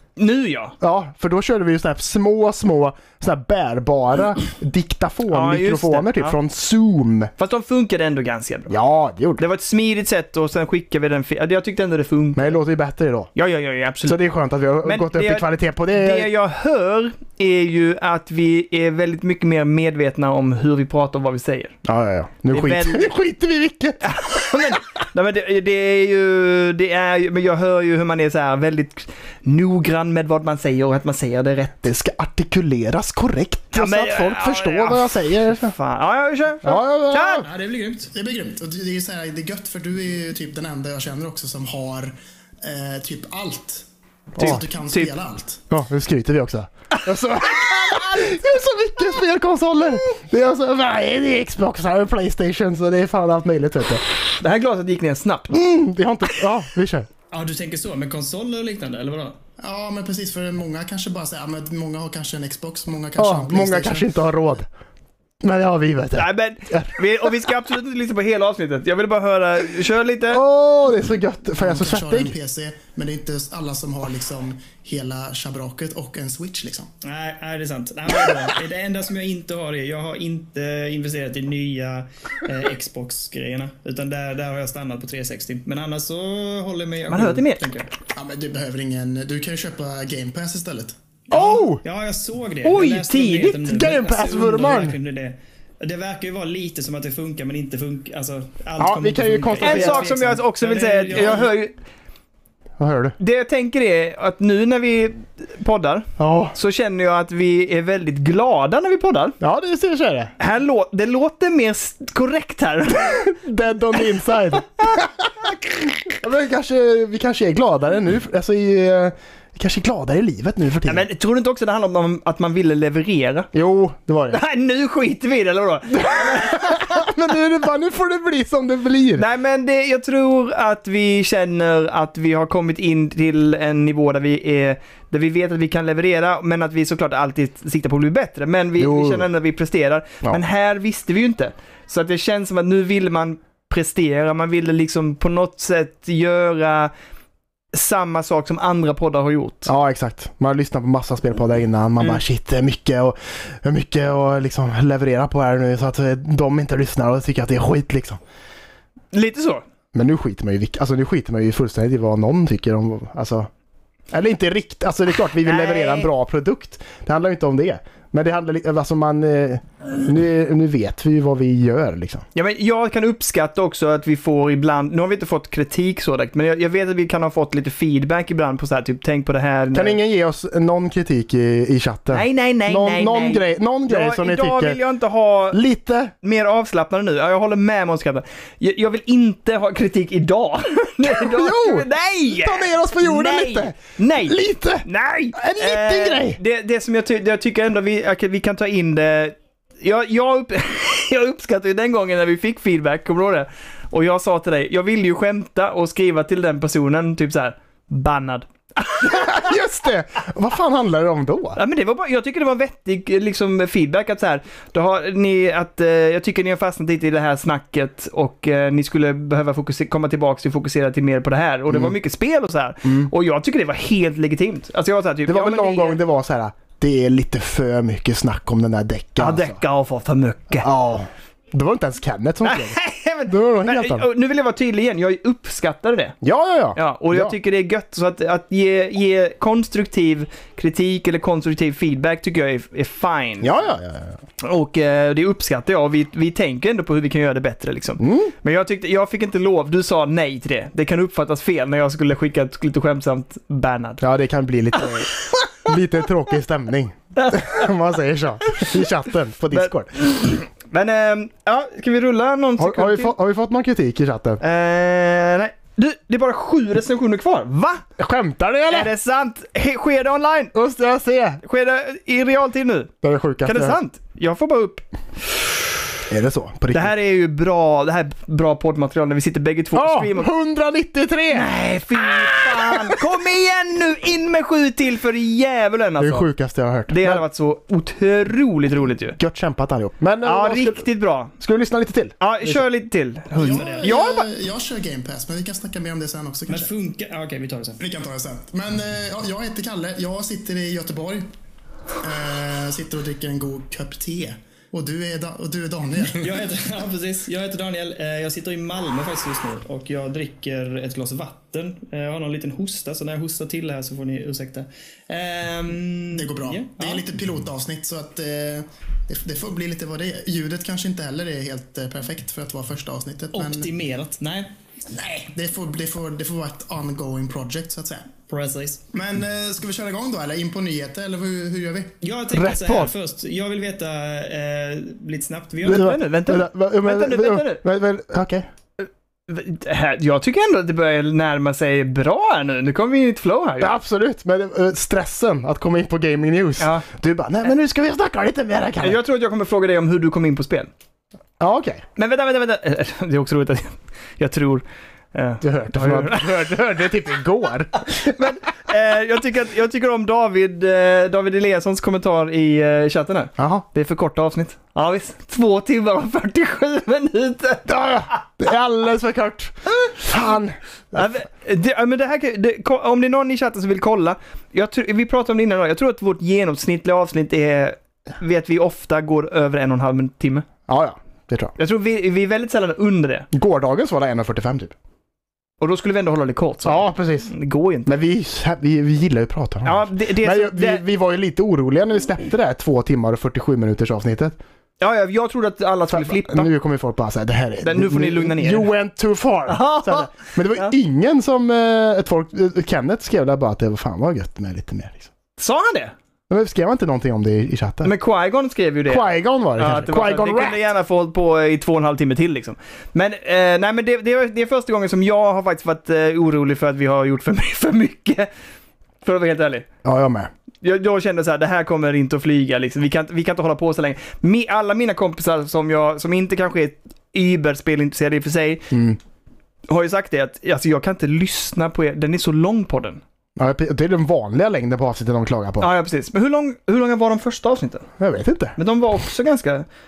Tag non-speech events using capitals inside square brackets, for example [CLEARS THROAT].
Nu ja! Ja, för då körde vi ju såna här små, små, såna här [CLEARS THROAT] bärbara Ja, just diktafonmikrofoner det. typ Ja. från Zoom. Fast de funkade ändå ganska bra. Ja, det gjorde Det det. var ett smidigt sätt och sen skickade vi den... fi- ja, Jag tyckte ändå det funkade. Men det låter ju bättre idag. Ja, ja, ja, ja Så absolut. det är skönt att vi har Men gått upp det- i kvalitet på det. Det jag hör är ju att vi är väldigt mycket mer medvetna om hur vi pratar och vad [LAUGHS] vi säger. Ja, ja, ja. Nu Det är skit... väldigt- [LAUGHS] nu skiter vi i vilket. Nej, men det, det är ju, det är ju, men jag hör ju hur man är så här väldigt noggrann med vad man säger och att man säger det rätt. Det ska artikuleras korrekt Ja, så men- att folk ja, förstår ja. vad jag säger. Ja, Fan. Ja, jag kör. kör. ja, ja. Kör! Ja, det blir grymt. Det blir grymt. Och det är, ju så här, det är gött för du är ju typ den enda jag känner också som har eh, typ allt. Typ- så att du kan typ. spela allt. ja nu skryter vi [LAUGHS] också. Jag så... Jag har så mycket spelkonsoler! Det är alltså, nej, det är Xbox, här är Playstation, så det är fan allt möjligt vet du. Det här glaset gick ner snabbt. Mm, det har inte... Ja, vi kör. Ja, du tänker så. Med konsoler och liknande, eller vadå? Ja, men precis. För många kanske bara säger, ja, men många har kanske en Xbox, många kanske har Ja, en många Playstation. kanske inte har råd. Men det har vi vet du. Nej, men, vi, och vi ska absolut inte lyssna på hela avsnittet. Jag vill bara höra, kör lite. Åh, det är så gött! Fan, jag är så kanske har en svettig. PC, men det är inte alla som har liksom hela schabraket och en switch liksom. Nej, nej, det är sant. Nej, men det, är bra. det enda som jag inte har är, jag har inte investerat i nya eh, Xbox-grejerna. Utan där, där har jag stannat på 360. Men annars så håller jag mig... Man hör inte mer. tänker jag. Ja, men du behöver ingen, du kan ju köpa Game Pass istället. Oh! Ja, jag såg det. Oj, Jag läste om det tidigt. nu, men Game alltså, Pass-vurmaren. undrar verkligen hur Det, det verkar ju vara lite som att det funkar men inte funkar. Alltså, allt Ja, kommer vi inte kan ju funka. konstatera- En sak som jag också vill säga, är att jag hör ju, Vad hör du? det jag tänker är att nu när vi poddar Ja. så känner jag att vi är väldigt glada när vi poddar. Ja, det ser så är det. Här lå- det låter mer s- korrekt [LAUGHS] här. Dead on the [LAUGHS] inside. Ja, men kanske, vi kanske är gladare nu. Alltså, i, eh, vi kanske är gladare i livet nu för Ja, tiden. men tror du inte också det handlar om att man ville leverera? Jo, det [LAUGHS] var det. Nej, nu skiter vi i det, eller vadå? Men nu, är det bara, nu får det bli som det blir. Nej, men det, jag tror att vi känner att vi har kommit in till en nivå där vi, är, där vi vet att vi kan leverera, men att vi såklart alltid siktar på att bli bättre. Men vi, Jo. vi känner ändå att vi presterar. Ja. Men här visste vi ju inte. Så att det känns som att nu vill man prestera, man ville liksom på något sätt göra samma sak som andra poddar har gjort. Ja, exakt. Man har lyssnat på massa spelpoddar innan. Man bara shit, det är mycket och det är mycket att liksom leverera på här nu så att eh, de inte lyssnar och tycker att det är skit liksom. Lite så. Men nu skiter man ju, i vilk- alltså, nu skiter man ju fullständigt i vad någon tycker om, alltså. Eller inte riktigt, alltså det är klart vi vill Nej. leverera en bra produkt. Det handlar ju inte om det. Men det handlar li- alltså man, eh, nu, nu vet vi ju vad vi gör liksom. Ja, men jag kan uppskatta också att vi får ibland, nu har vi inte fått kritik så direkt, men jag, jag vet att vi kan ha fått lite feedback ibland på så här, typ tänk på det här. Kan ingen ge oss någon kritik i, i chatten? Nej, nej, nej, någon, nej. någon nej. grej, någon grej jag, som ni idag tycker, vill jag inte ha lite mer avslappnade nu. Ja, jag håller med Måns Kaplan. jag, jag vill inte ha kritik idag. [LAUGHS] Nej, idag ska vi- nej! Ta ner oss på jorden nej! lite! Nej! Lite! [LAUGHS] Nej! Eh, En liten grej. Det, det som jag, ty- det jag tycker ändå vi, okej, vi kan ta in det. Jag, jag, upp, [LAUGHS] jag uppskattar ju den gången när vi fick feedback, kommer du ihåg det? Och jag sa till dig, jag ville ju skämta och skriva till den personen, typ så här, bannad. Just det! Vad fan handlar det om då? Ja, men det var bara, jag tycker det var vettig eh, liksom, feedback att så här, då har ni, att, eh, jag tycker ni har fastnat lite i det här snacket och eh, ni skulle behöva fokusera, komma tillbaka och fokusera till mer på det här. Och det var Mm. mycket spel och så här. Och jag tycker det var helt legitimt. Alltså jag var så här, typ, Det var ja, väl men någon gång det var så här. Det är lite för mycket snack om den där däcken. Ja, alltså. däckar har fått för mycket. Ja. Det var inte ens Kenneth som skrev. [LAUGHS] Nej, men- Det var någon helt Nej, annan. och nu vill jag vara tydlig igen, jag uppskattade det. Ja, ja, ja. Ja, och jag Ja. tycker det är gött. Så att, att ge, ge konstruktiv kritik eller konstruktiv feedback tycker jag är, är fine. Ja, ja, ja. ja. Och eh, det uppskattar jag. Vi, vi tänker ändå på hur vi kan göra det bättre liksom. Mm. Men jag, tyckte, jag fick inte lov. Du sa nej till det. Det kan uppfattas fel när jag skulle skicka ett lite skämtsamt Bernhard. Ja, det kan bli [LAUGHS] lite, lite tråkig [LAUGHS] stämning. Om man säger så. I chatten på Discord. Men, ehm, ja, ska vi rulla någon Har, har, vi, få, har vi fått någon kritik i chatten? Eh, nej. Du, det är bara sju recensioner kvar. Va? Skämtar du Är eller? det sant? He- Sker det online? Måste jag se? Sker det i realtid nu? Det är det sjukaste. Kan det jag- sant? Jag får bara upp. Är det så? På riktigt? Det här är ju bra, det här är bra poddmaterial när vi sitter bägge två och Ja, streamar. 193! Nej, fy fan! Kom igen nu! In med sju till för djävulen Det är det alltså! sjukaste jag har hört. Det hade Men varit så otroligt roligt ju. Gött kämpat allihop. Men Ja, eh, ska, riktigt bra. ska du lyssna lite till? Ja, kör lite till. Ja, Jag, va- jag, eh, jag kör Game Pass, men vi kan snacka mer om det sen också Men kanske. funkar... Ja, Okej, vi tar det sen. Vi kan ta det sen. Men eh, ja, jag heter Kalle, jag sitter i Göteborg. Eh, sitter och dricker en god kopp te. Och du är, da- och du är Daniel. Jag heter, [LAUGHS] ja, precis. jag heter Daniel. Eh, Jag sitter i Malmö faktiskt just nu och jag dricker ett glas vatten. Eh, Jag har någon liten hosta, så när jag hostar till här så får ni ursäkta. Ehm, Det går bra. ja, Det är ja. lite pilotavsnitt så att eh, det, det får bli lite vad det är. Ljudet kanske inte heller är helt eh, perfekt för att vara första avsnittet. Men Optimerat. Nej, nej, det får, det, får, det får vara ett ongoing project så att säga. precis. Men eh, ska vi köra igång då eller in på nyheter eller hur, hur gör vi? Jag tänker Rätt så här podd. först. Jag vill veta eh, lite snabbt. Vi har Vänta nu, vänta nu. va- men- Vänta nu, vänta nu. men- men- Okej. Det här- Jag tycker ändå att det börjar närma sig bra här nu. Nu kommer vi in i ett flow här ju. Ja, absolut, men eh, stressen att komma in på gaming news. Ja. Du bara, nej men nu ska vi snacka lite mer Kalle. Jag tror att jag kommer fråga dig om hur du kom in på spel. Ja okej, Men vänta, vänta, vänta. Eh, Det är också roligt att jag- jag tror... eh, du hörde, Ja, jag- du hörde, du hörde det typ igår. eh, jag, tycker att, jag tycker om David, eh, David Eliassons kommentar i eh, chatten här. Jaha. Det är för korta avsnitt. Ja visst. Två timmar och 47 minuter. Det är alldeles för kort. Fan. Ja, men det, ja, men det här, kan- det, ko- om det är någon i chatten som vill kolla. Jag tror, vi pratade om det innan idag. Jag tror att vårt genomsnittliga avsnitt är, vet vi ofta, går över en och en halv timme. Ja, ja, det tror Jag tror vi, vi är väldigt sällan under det. jag. Gårdagens var det 1.45 typ. Och då skulle vi ändå hålla det kort. Så. Ja, precis. Det går ju inte. Men vi, vi, vi gillar ju att prata om Ja, det. det, det, är Men så- jag- vi, det, vi var ju lite oroliga när vi släppte det här två timmar och 47 minuters avsnittet. ja, ja, jag trodde att alla skulle flippa. [LAUGHS] Nu kommer folk bara säga det här är... Men nu får ni lugna ner You er." went too far. Så här. Men det var ju Ja. ingen som... eh, Ett folk, eh, Kenneth skrev där bara att det var fan vad gött med lite mer. Liksom. Sa han det? Men skrev han inte någonting om det i, i chatten? Men Qui-Gon skrev ju det. Qui-Gon var det Ja, att kanske. det var så här, Qui-Gon det Rat. kunde gärna få hållit på i två och en halv timme till liksom. Men, eh, nej, men det, det, var- det är första gången som jag har faktiskt varit eh, orolig för att vi har gjort för, my- [LAUGHS] för mycket. För att vara helt ärlig. Ja, jag med. Jag, jag kände så här, det här kommer inte att flyga liksom. Vi kan, inte- vi kan inte hålla på så länge. Mi, alla mina kompisar som, jag, som inte kanske är Uber-spelintresserade i och för sig, Mm. har ju sagt det att alltså, jag kan inte lyssna på er. Den är så lång på den. Ja, det är den vanliga längden på avsnitten de klagar på. Ja, ja precis. Men hur, lång, hur långa var de första avsnitten? Jag vet inte. Men de var också ganska...